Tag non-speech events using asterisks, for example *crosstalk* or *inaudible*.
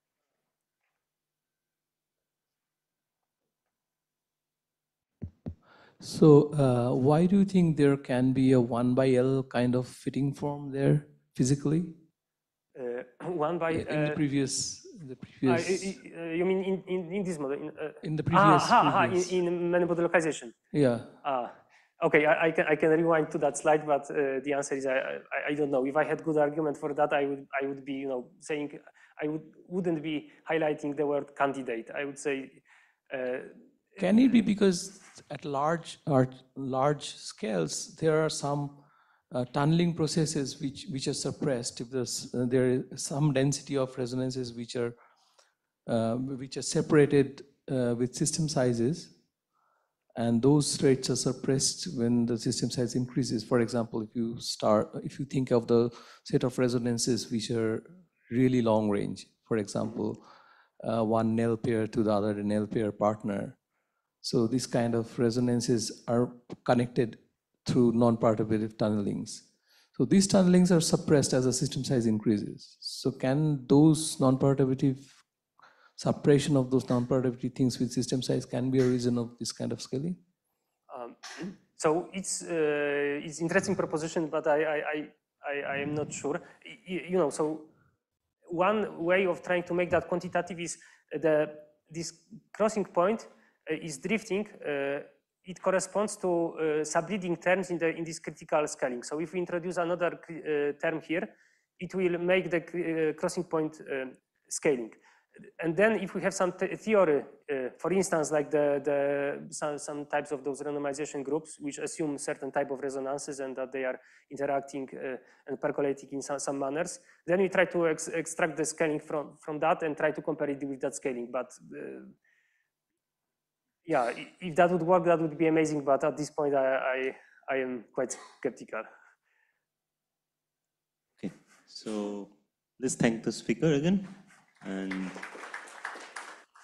So uh, why do you think there can be a one by L kind of fitting form there physically? Uh, *clears throat* one by in the uh, previous, the uh, previous, uh, you mean in, in, in this model? In, uh, in the ah, previous, ah, ah, in, in many-body localization. yeah. Ah, okay, I, I, can, I can rewind to that slide, but uh, the answer is I, I, I don't know. If I had good argument for that, I would, I would be, you know, saying, I would, wouldn't be highlighting the word candidate. I would say, uh, Can it be because at large or large scales there are some uh, tunneling processes which which are suppressed? If there's uh, there is some density of resonances which are uh, which are separated uh, with system sizes and those rates are suppressed when the system size increases. For example if you start if you think of the set of resonances which are really long range. For example uh, one nil pair to the other nil pair partner so these kind of resonances are connected through non-perturbative tunnelings. So these tunnelings are suppressed as the system size increases. So can those non-perturbative suppression of those non-perturbative things with system size can be a reason of this kind of scaling? Um, *clears throat* so it's uh, it's interesting proposition, but I I, I, I, am not sure. You know, so one way of trying to make that quantitative is the this crossing point is drifting. Uh, it corresponds to uh, subleading terms in the in this critical scaling. So if we introduce another uh, term here, it will make the uh, crossing point uh, scaling. And then if we have some theory, uh, for instance, like the, the some, some types of those renormalization groups, which assume certain type of resonances and that they are interacting uh, and percolating in some, some manners, then we try to ex- extract the scaling from, from that and try to compare it with that scaling. But uh, yeah, if that would work, that would be amazing. But at this point, I, I, I am quite skeptical. Okay, so let's thank the speaker again and